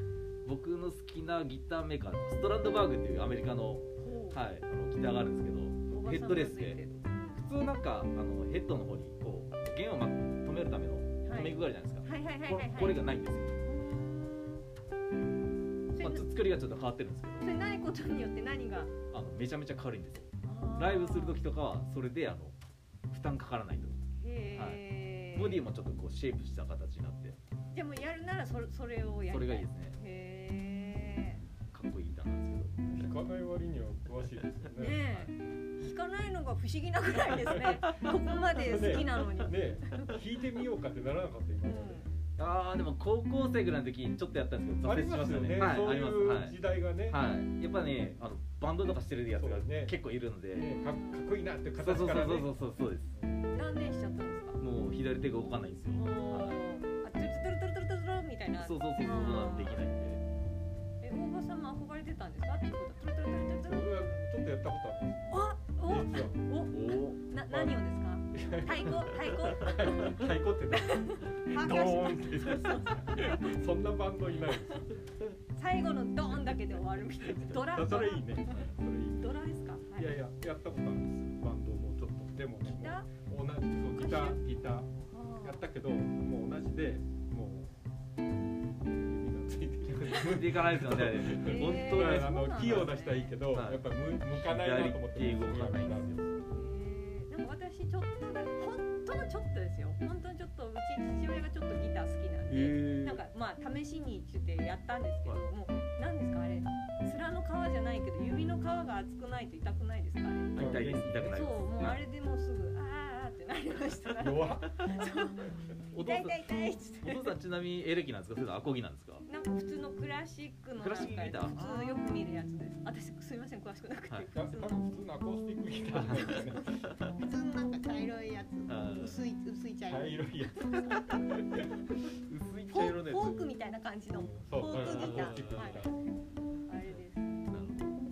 僕の好きなギターメーカーストランドバーグっていうアメリカの,、はい、あのギターがあるんですけどおばさんヘッドレスでがついてる普通なんかあのヘッドの方にこう弦をま止めるためのうんは留めい具合じゃないですか、はいはいはいはいこはいこれがないんですよ、それまあ、作りがちょっと変わってるんですけそれないことによって何がどあのめちゃめちゃ軽いんですよライブする時とかはそれであの負担かからないとへーボディもちょっとこうシェイプした形になってじゃあもうやるならそれそれをやりたいそれがいいですねへかっこいいギターなんですけど聞かない割には詳しいですよえね。ねえ弾かないのが不思議なぐらいです ねここまで好きなのに、ねえ、弾いてみようかってならなかった今うまで。んああでも高校生ぐらいの時にちょっとやったんですけどあ挫り折しまましすたよねね。はいそうありますいう時代がはい、ね、はい、やっぱねあのバンドとかしてるやつそがうね結構いるのでねかかっこいいなってそう形そうそうからそうね。そうそうそうです断念しちゃったんですかもう左手が動かないんですよおはいーあトゥルトゥルトゥルトゥルトゥルトゥルみたいなそうそうそうそうそうなんできないんでえ大場さんも憧れてたんですかっていうことトゥルトゥルトゥルトゥルトゥル僕はちょっとやったことあるんですあ実はおおおな何をですか太鼓太鼓太鼓ってねパーカドッションーンってそんなバンドいないです最後のドーンだけで終わるみたいなドラあそれいいねそれいいドラですか、はいやいややったことあるんですバンドもちょっとでもねギターあもう同じそうギターギターーやったけどもう同じでもう指がついてきておでいかないですよねあれー本そうな当んねですねあの器用な人はいいけど、はいやっぱり向向かないな左と思って手動かないんですよへーなんか私ちょっとだけ本当のちょっとですよ本当にちょっとうち父親がちょっとギター好きなんで、へなんかまあ試しにって言ってやったんですけど、はもう何ですかあれ面の皮じゃないけど指の皮が厚くないと痛くないですかあれあ痛いです痛くないそうですもうあれでもうすぐあーあーってなりました 弱っそうお父痛さい痛い痛いっつってんお父さんちなみにエレキなんですかそれともアコギなんですかなんか普通のクラシックのなんクかラシックギター普通よく見るやつです私すみません詳しくなくて、はい多普通の分普通のアコースティックギターだよ ね普通のなんか茶色いやあーつ薄い薄い茶色茶い色 いやつ薄いフォーフォークみたいな感じのそうフォークギターアコースティックギあタれです。